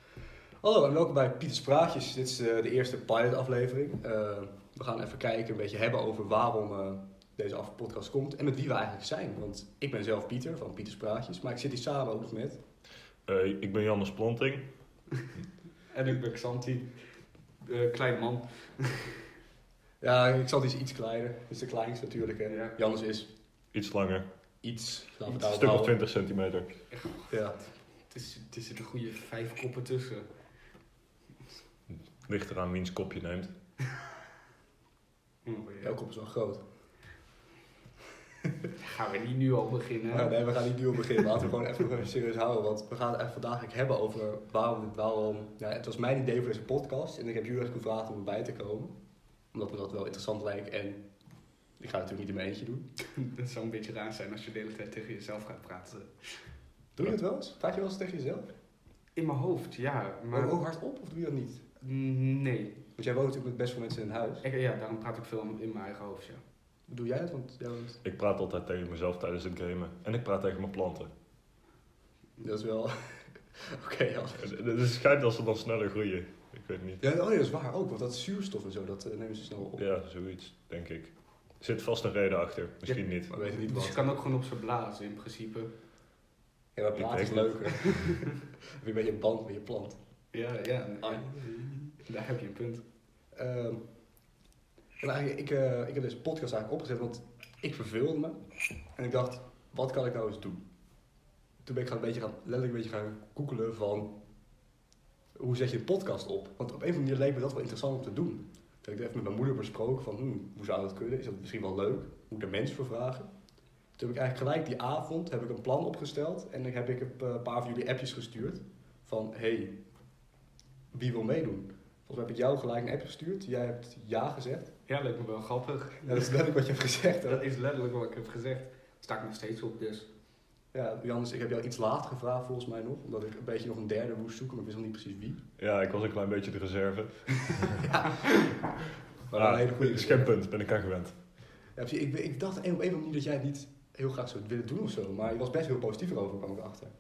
Hallo en welkom bij Pieters Praatjes. Dit is eh, de eerste pilot-aflevering. Eh, we gaan even kijken, een beetje hebben over waarom eh, deze af- podcast komt en met wie we eigenlijk zijn. Want ik ben zelf Pieter van Pieters Praatjes, maar ik zit hier samen ook met. Eh, ik ben Jannes Planting. En ik ben Xanti, eh, klein man. Ja, ik zat iets, iets kleiner. Dat is de kleinste natuurlijk. Hè. Ja. Jannes is Iets langer. iets. laten we Iets daarop Een stuk of houden. 20 centimeter. Ja. Het is, het is er een goede vijf koppen tussen. Ligt eraan wiens kop je neemt. Hm. Jouw kop is wel groot. Gaan we niet nu al beginnen? Nou, nee, we gaan niet nu op beginnen. Laten we gewoon even serieus houden. Want we gaan het eigenlijk vandaag eigenlijk hebben over waarom dit waarom. Ja, het was mijn idee voor deze podcast. En ik heb jullie eigenlijk gevraagd om erbij te komen. Omdat me dat wel interessant lijkt. En ik ga het natuurlijk niet in mijn eentje doen. Dat zou een beetje raar zijn als je de hele tijd tegen jezelf gaat praten. Doe je dat wel eens? Vraag je wel eens tegen jezelf? In mijn hoofd, ja. Maar Maar ook hardop of doe je dat niet? nee. Want jij woont natuurlijk met best veel mensen in huis. Ik, ja, daarom praat ik veel in mijn eigen hoofd, ja. Doe jij het? Want jij woont- Ik praat altijd tegen mezelf tijdens het gamen. En ik praat tegen mijn planten. Dat is wel. Oké, Jan. Eh, Het het schijnt dat ze dan sneller groeien. Ik weet niet. Ja, oh ja, dat is waar ook. Want dat zuurstof en zo, dat eh, nemen ze snel op. Ja, zoiets, denk ik. Er zit vast een reden achter. Misschien niet. Maar we weten niet Dus je wat. kan ook gewoon op ze blazen, in principe. Ja, maar Ik praten is denk het. leuker. Heb je een beetje een band met je plant. Ja, ja. Ah, ja. Daar heb je een punt. Ehm, en eigenlijk, ik, eh, ik heb deze podcast eigenlijk opgezet, want ik verveelde me. En ik dacht, wat kan ik nou eens doen? Toen ben ik gaan een beetje gaan, letterlijk een beetje gaan googelen van... Hoe zet je een podcast op? Want op een of andere manier leek me dat wel interessant om te doen. Toen heb ik het even met mijn moeder besproken van, hmm, hoe zou dat kunnen? Is dat misschien wel leuk? Moet ik er mensen voor vragen? Toen heb ik eigenlijk gelijk die avond heb ik een plan opgesteld. En dan heb ik een pa- paar van jullie appjes gestuurd. Van, hey, wie wil meedoen? Volgens mij heb ik jou gelijk een app gestuurd. Jij hebt ja gezegd. Ja, leek me wel grappig. Ja, dat is letterlijk wat je hebt gezegd. Dat Hè? is letterlijk wat ik heb gezegd. Sta ik nog steeds op, dus. Ja, Jannes, ik heb jou iets laat gevraagd volgens mij nog. Omdat ik een beetje nog een derde moest zoeken, maar ik wist nog niet precies wie. Ja, ik was een klein beetje de reserve. Maar wel Ah, een hele goede is geen punt, ben ik aan gewend. Ja, precies. Ik, ik dacht op een of andere manier dat jij het niet heel graag zou willen doen of zo. Maar je was best heel positief erover, kwam ik achter.